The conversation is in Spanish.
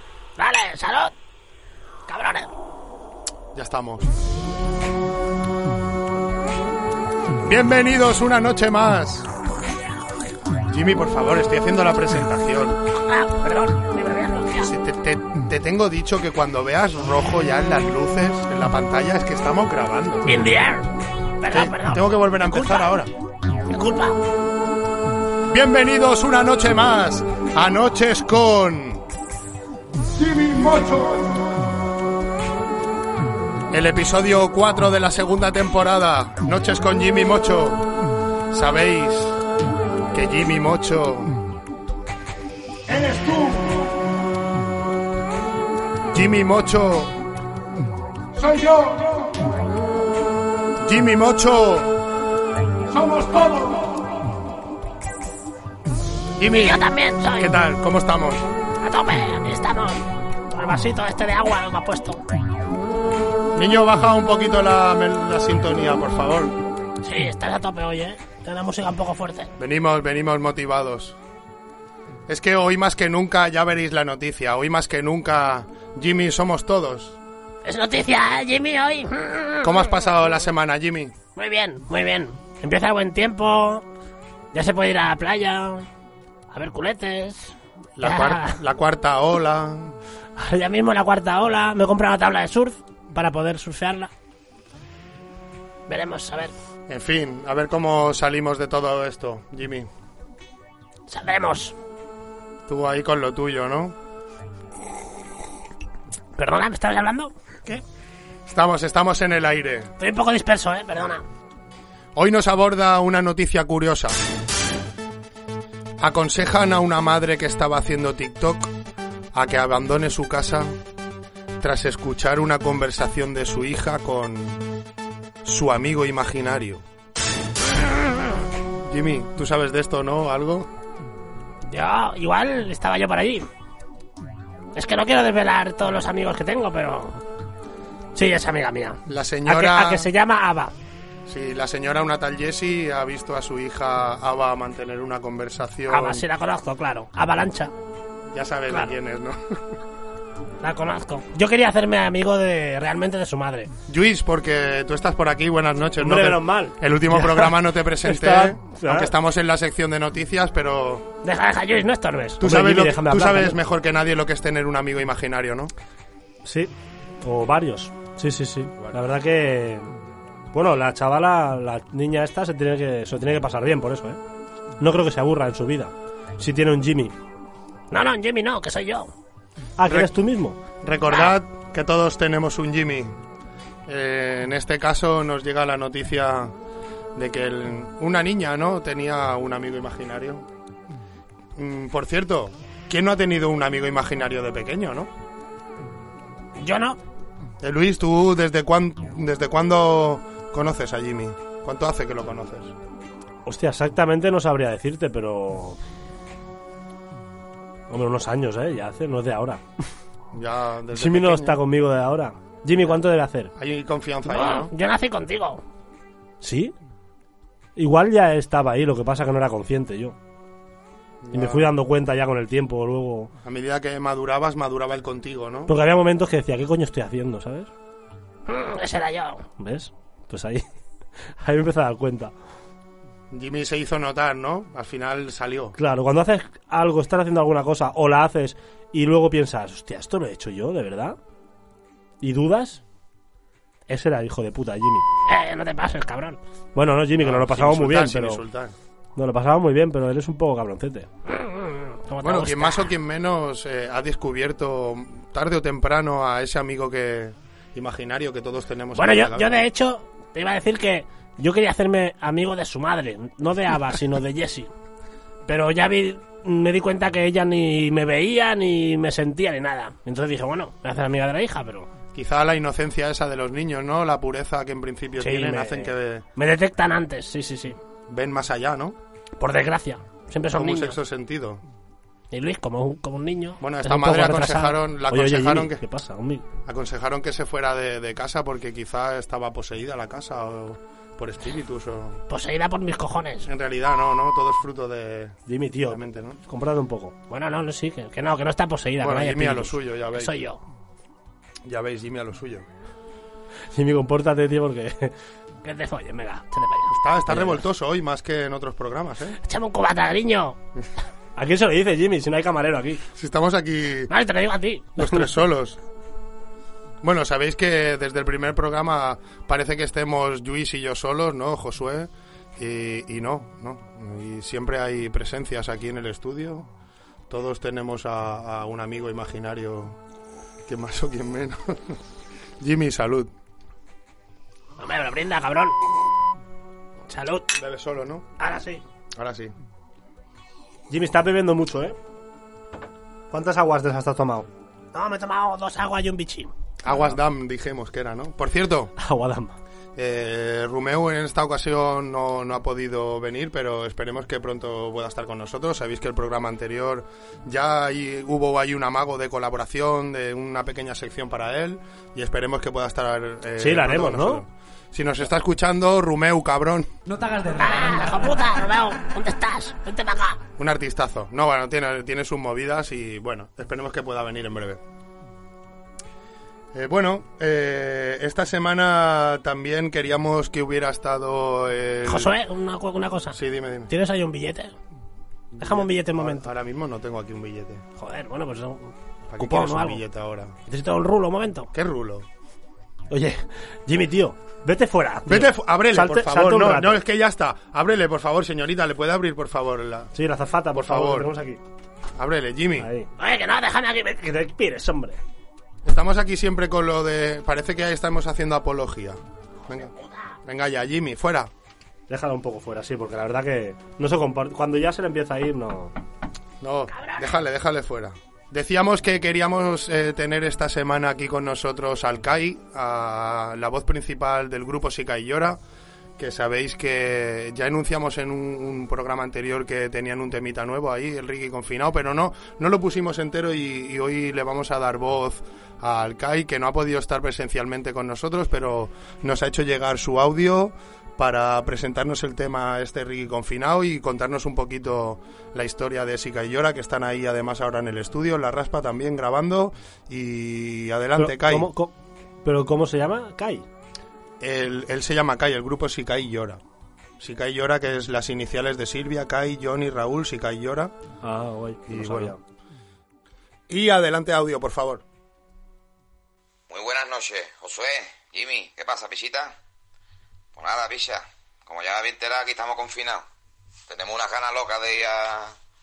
Vale, salud. Cabrones. Ya estamos. Bienvenidos una noche más. Jimmy, por favor, estoy haciendo la presentación. Ah, perdón, me bebé Si te, te- te tengo dicho que cuando veas rojo ya en las luces, en la pantalla, es que estamos grabando. In the air. Te- Perdón, perdón. tengo que volver a empezar Disculpa. ahora. Disculpa. Bienvenidos una noche más a Noches con Jimmy Mocho. El episodio 4 de la segunda temporada, Noches con Jimmy Mocho. Sabéis que Jimmy Mocho eres tú. Jimmy Mocho soy yo. Jimmy Mocho somos todos. Jimmy, Y yo también soy. ¿Qué tal? ¿Cómo estamos? A tope, aquí estamos. Con El vasito este de agua que me ha puesto. Niño, baja un poquito la, la sintonía, por favor. Sí, estás a tope hoy, ¿eh? Tiene la música un poco fuerte. Venimos, venimos motivados. Es que hoy más que nunca, ya veréis la noticia, hoy más que nunca, Jimmy, somos todos. Es noticia, ¿eh, Jimmy, hoy. ¿Cómo has pasado la semana, Jimmy? Muy bien, muy bien. Empieza el buen tiempo. Ya se puede ir a la playa. A ver culetes. La, Ya. cuar- la cuarta ola. Ya mismo la cuarta ola. Me he comprado una tabla de surf para poder surfearla. Veremos, a ver. En fin, a ver cómo salimos de todo esto, Jimmy. Saldremos. Tú ahí con lo tuyo, ¿no? Perdona, ¿me estabas hablando? ¿Qué? Estamos, estamos en el aire. Estoy un poco disperso, eh, perdona. Hoy nos aborda una noticia curiosa. Aconsejan a una madre que estaba haciendo TikTok a que abandone su casa tras escuchar una conversación de su hija con su amigo imaginario. Jimmy, ¿tú sabes de esto, no? ¿Algo? Yo, igual estaba yo por allí. Es que no quiero desvelar todos los amigos que tengo, pero. Sí, es amiga mía. La A que, señora... a que se llama Ava. Sí, la señora, una tal Jessie, ha visto a su hija Ava mantener una conversación... Ava, sí la conozco, claro. Avalancha, Ya sabes Claro. de quién es, ¿no? la conozco. Yo quería hacerme amigo de realmente de su madre. Luis, porque tú estás por aquí, buenas noches. Hombre, Que- menos mal. El último Ya. programa no te presenté, Está- aunque ya. estamos en la sección de noticias, pero Deja, deja, Luis, no estorbes. tú Hombre, sabes, Jimmy, lo que- déjame tú hablar, sabes coño. mejor que nadie lo que es tener un amigo imaginario, ¿no? Sí, o varios. Sí, sí, sí. La verdad que. Bueno, la chavala, la niña esta, se, tiene que, se lo tiene que pasar bien por eso, ¿eh? No creo que se aburra en su vida. Si tiene un Jimmy. No, no, Jimmy, no, que soy yo. Ah, que Re- eres tú mismo. Recordad que todos tenemos un Jimmy. Eh, en este caso nos llega la noticia de que el- una niña, ¿no? Tenía un amigo imaginario. Mm, por cierto, ¿quién no ha tenido un amigo imaginario de pequeño, no? Yo no. Eh, Luis, ¿tú desde, cuán, desde cuándo conoces a Jimmy? ¿Cuánto hace que lo conoces? Hostia, exactamente no sabría decirte, pero. Hombre, unos años, ¿eh? Ya hace, no es de ahora. Ya desde Jimmy no pequeño. está conmigo de ahora. Jimmy, ¿cuánto debe hacer? Hay confianza ahí, No, ¿no? yo nací contigo. ¿Sí? Igual ya estaba ahí, lo que pasa que no era consciente yo. Y me Ya. fui dando cuenta ya con el tiempo, luego. A medida que madurabas, maduraba el contigo, ¿no? Porque había momentos que decía, ¿qué coño estoy haciendo? ¿Sabes? Mm, ese era yo. ¿Ves? Pues ahí, ahí me empecé a dar cuenta. Jimmy se hizo notar, ¿no? Al final salió. Claro, cuando haces algo, estás haciendo alguna cosa o la haces y luego piensas, hostia, esto lo he hecho yo, de verdad. Y dudas, ese era el hijo de puta, Jimmy. Eh, no te pases, cabrón. Bueno, no, Jimmy, que nos lo Ah, Sin pasamos muy insultar, bien, sin pero. insultar. No, lo pasamos muy bien, pero eres un poco cabroncete. Como te Bueno, gusta. quien más o quien menos eh, ha descubierto tarde o temprano a ese amigo que imaginario que todos tenemos. Bueno, en la yo, yo cabeza. de hecho te iba a decir que yo quería hacerme amigo de su madre, no de Ava, sino de Jessie. Pero ya vi, mm, me di cuenta que ella ni me veía, ni me sentía, ni nada. Entonces dije, bueno, me hace amiga de la hija, pero Quizá la inocencia esa de los niños, ¿no? La pureza que en principio Sí, tienen me- hacen que me detectan antes, sí, sí, sí. ven más allá, ¿no? Por desgracia, siempre son Como un niños. sexto sentido. Y Luis, como un, como un niño. Bueno, a es esta un poco madre retrasado. aconsejaron- la Oye, oye, aconsejaron Jimmy, que- ¿Qué pasa, hombre? Aconsejaron que se fuera de, de casa porque quizá estaba poseída la casa o por espíritus o... Poseída por mis cojones. En realidad no, no, todo es fruto de... Jimmy, tío, la mente, ¿no? comprad un poco. Bueno, no, no, sí, que, que no, que no está poseída. Bueno, que no hay Jimmy a lo espíritus. suyo, ya Que veis. Soy yo. Ya veis, Jimmy a lo suyo. Jimmy, compórtate, tío, porque... Que te follen, venga, échate para Está, allá. está revoltoso hoy más que en otros programas, ¿eh? Échame un cubata, niño. ¿A quién se lo dice, Jimmy, si no hay camarero aquí? Si estamos aquí Vale, te lo digo a ti. los tres solos. Bueno, sabéis que desde el primer programa parece que estemos Luis y yo solos, ¿no? Josué. Y, y no, no. Y siempre hay presencias aquí en el estudio. Todos tenemos a, a un amigo imaginario, que más o quien menos. Jimmy, salud. Hombre, me lo brinda, cabrón. Salud. Dale solo, ¿no? Ahora sí. Ahora sí. Jimmy, estás bebiendo mucho, ¿eh? ¿Cuántas aguas de esas has tomado? No, me he tomado dos aguas y un bichín. Aguas Dam, dijimos que era, ¿no? Por cierto, Aguadama. Eh, Rumeu en esta ocasión no, no ha podido venir, pero esperemos que pronto pueda estar con nosotros. Sabéis que el programa anterior ya ahí hubo ahí un amago de colaboración, de una pequeña sección para él, y esperemos que pueda estar. eh, Sí, la pronto con haremos, ¿no? nosotros. Si nos está escuchando, Rumeu, cabrón, No te hagas de ¡Ah, hijo puta, Romeo! ¿Dónde estás? Vente para acá. un artistazo. No, bueno, tiene, tiene sus movidas y bueno, esperemos que pueda venir en breve. Eh, bueno, eh, esta semana también queríamos que hubiera estado. el- Josué, una, cu- una cosa. Sí, dime, dime. ¿Tienes ahí un billete? Déjame un billete un momento. Ahora mismo no tengo aquí un billete. Joder, bueno, pues un ¿Para qué cupón quieres o un algo. billete ahora? Necesito un rulo un momento. ¿Qué rulo? Oye, Jimmy, tío, vete fuera. tío. Vete, fu- ábrele, Salte- por favor. salta un No, rato. no, es que ya está. Ábrele, por favor, señorita. ¿Le puede abrir, por favor? La... Sí, la zafata, Por por, favor. favor. que tenemos Ábrele, Jimmy. aquí. Ahí. Oye, que no, déjame aquí. Que te pires, hombre. Estamos aquí siempre con lo de... Parece que ahí estamos haciendo apología. Venga, Venga ya, Jimmy, fuera. Déjalo un poco fuera, sí, porque la verdad que no se comporta. Cuando ya se le empieza a ir, no. No, déjale, déjale fuera. Decíamos que queríamos eh, tener esta semana aquí con nosotros al Kai, a la voz principal del grupo Sica y Llora, que sabéis que ya enunciamos en un, un programa anterior que tenían un temita nuevo ahí, el Ricky confinado, pero no, no lo pusimos entero y, y hoy le vamos a dar voz al Kai, que no ha podido estar presencialmente con nosotros, pero nos ha hecho llegar su audio para presentarnos el tema este Ricky confinado y contarnos un poquito la historia de Sica y Llora, que están ahí además ahora en el estudio, en la raspa también grabando. Y adelante, Pero, Kai. ¿cómo, cómo- pero ¿cómo se llama? Kai. Él, él se llama Kai, el grupo Sica y Llora. Sica y Llora, que es las iniciales de Silvia, Kai, Johnny, Raúl, Sica y Llora. Ah, guay. Y no sabía. bueno. Y adelante, audio, por favor. Muy buenas noches, Josué, Jimmy, ¿qué pasa, pichita? Pues nada, picha, como ya bien te aquí estamos confinados. Tenemos unas ganas locas de ir a-